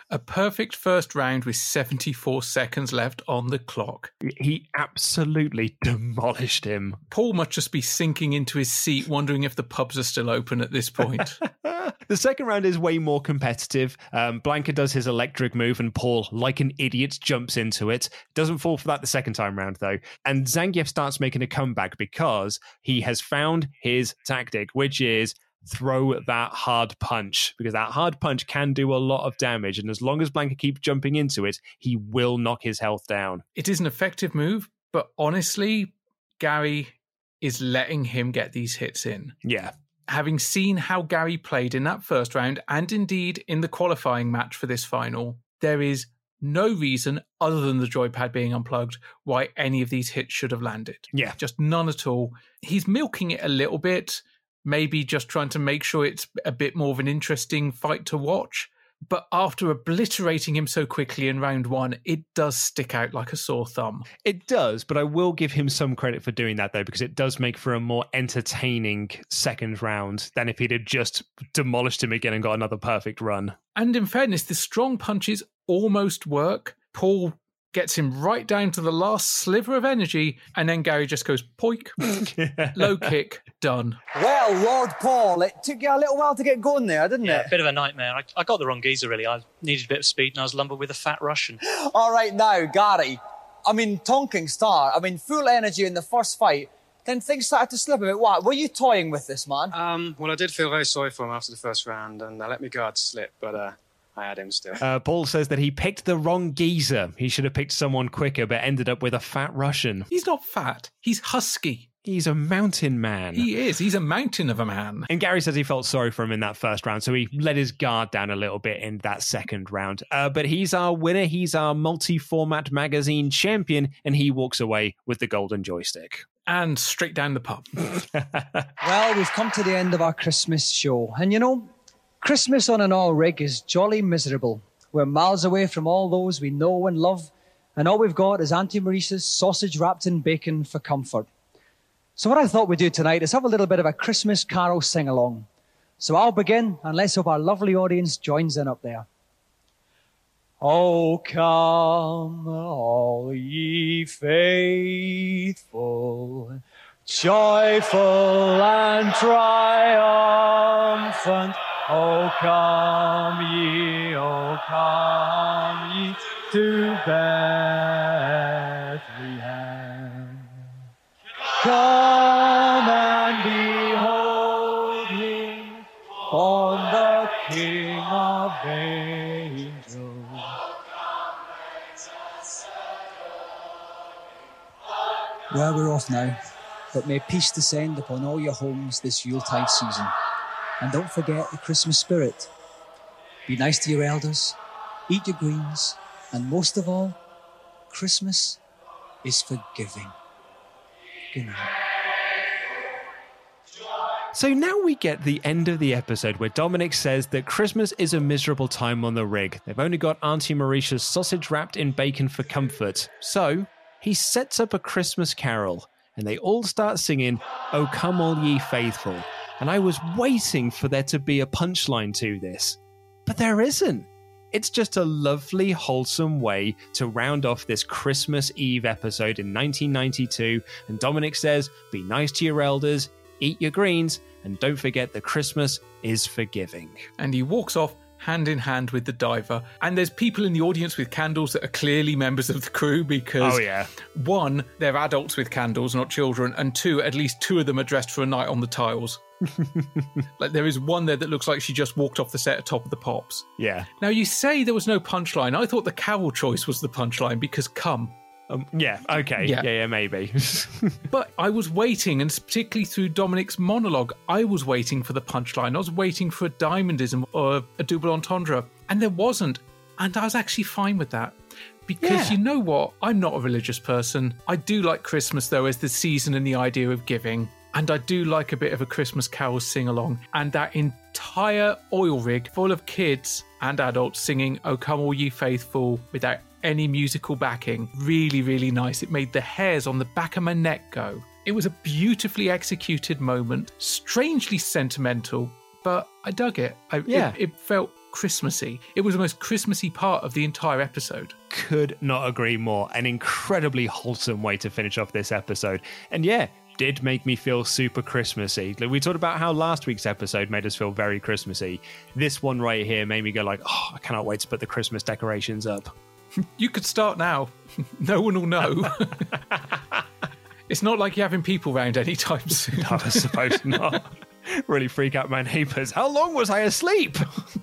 A perfect first round with 74 seconds left on the clock. He absolutely demolished him. Paul must just be sinking into his seat, wondering if the pubs are still open at this point. The second round is way more competitive. Um, Blanka does his electric move, and Paul, like an idiot, jumps into it. Doesn't fall for that the second time round, though. And Zangief starts making a comeback because he has found his tactic, which is throw that hard punch because that hard punch can do a lot of damage. And as long as Blanka keeps jumping into it, he will knock his health down. it is an effective move, but honestly, Gary is letting him get these hits in. Yeah. Having seen how Gary played in that first round and indeed in the qualifying match for this final, there is no reason other than the joypad being unplugged why any of these hits should have landed. Yeah. Just none at all. He's milking it a little bit, maybe just trying to make sure it's a bit more of an interesting fight to watch. But after obliterating him so quickly in round one, it does stick out like a sore thumb. It does, but I will give him some credit for doing that though, because it does make for a more entertaining second round than if he'd have just demolished him again and got another perfect run. And in fairness, the strong punches almost work. Paul gets him right down to the last sliver of energy, and then Gary just goes poik, low kick, done. Well, Lord Paul, it took you a little while to get going there, didn't Yeah, it? a bit of a nightmare. I, I got the wrong geezer, really. I needed a bit of speed and I was lumbered with a fat Russian. All right, now, Gary. I mean, Tonking Star. I mean, full energy in the first fight. Then things started to slip a bit. What? Were you toying with this, man? Um, well, I did feel very sorry for him after the first round, and I let my guard slip, but uh, I had him still. Uh, Paul says that he picked the wrong geezer. He should have picked someone quicker, but ended up with a fat Russian. He's not fat. He's husky. He's a mountain man. He is. He's a mountain of a man. And Gary says he felt sorry for him in that first round, so he let his guard down a little bit in that second round. Uh, but he's our winner. He's our multi format magazine champion, and he walks away with the golden joystick. And straight down the pub. Well, we've come to the end of our Christmas show. And you know, Christmas on an oil rig is jolly miserable. We're miles away from all those we know and love, and all we've got is Auntie Maurice's sausage wrapped in bacon for comfort. So, what I thought we'd do tonight is have a little bit of a Christmas carol sing along. So, I'll begin, and let's hope our lovely audience joins in up there. Oh, come, all ye faithful, joyful and triumphant. O come ye, O come ye to Bethlehem. Come and behold him, on the King of angels. Well, we're off now, but may peace descend upon all your homes this Yuletide season. And don't forget the Christmas spirit. Be nice to your elders, eat your greens, and most of all, Christmas is forgiving. Good night. So now we get the end of the episode where Dominik says that Christmas is a miserable time on the rig. They've only got Auntie Marisha's sausage wrapped in bacon for comfort. So he sets up a Christmas carol and they all start singing, Oh Come All Ye Faithful. And I was waiting for there to be a punchline to this, but there isn't. It's just a lovely, wholesome way to round off this Christmas Eve episode in 1992. And Dominik says, Be nice to your elders, eat your greens, and don't forget that Christmas is forgiving. And he walks off hand in hand with the diver. And there's people in the audience with candles that are clearly members of the crew because, Oh, yeah. one, they're adults with candles, not children, and two, at least two of them are dressed for a night on the tiles. Like there is one there that looks like she just walked off the set at top of the pops. Yeah. Now you say there was no punchline. I thought the carol choice was the punchline because come. Um, yeah, okay. Yeah, yeah, maybe. but I was waiting, and particularly through Dominik's monologue, I was waiting for the punchline. I was waiting for a diamondism or a double entendre, and there wasn't. And I was actually fine with that. Because Yeah. you know what? I'm not a religious person. I do like Christmas, though, as the season and the idea of giving. And I do like a bit of a Christmas carol sing along. And that entire oil rig full of kids and adults singing Oh Come All Ye Faithful without any musical backing. Really, really nice. It made the hairs on the back of my neck go. It was a beautifully executed moment, strangely sentimental, but I dug it. I, Yeah. It, it felt Christmassy. It was the most Christmassy part of the entire episode. Could not agree more. An incredibly wholesome way to finish off this episode. And yeah, did make me feel super Christmassy. Like, We talked about how last week's episode made us feel very Christmassy. This one right here made me go like, oh, I cannot wait to put the Christmas decorations up. You could start now. no one will know. it's not like you're having people round anytime soon. I suppose not. really freak out my neighbours. How long was I asleep?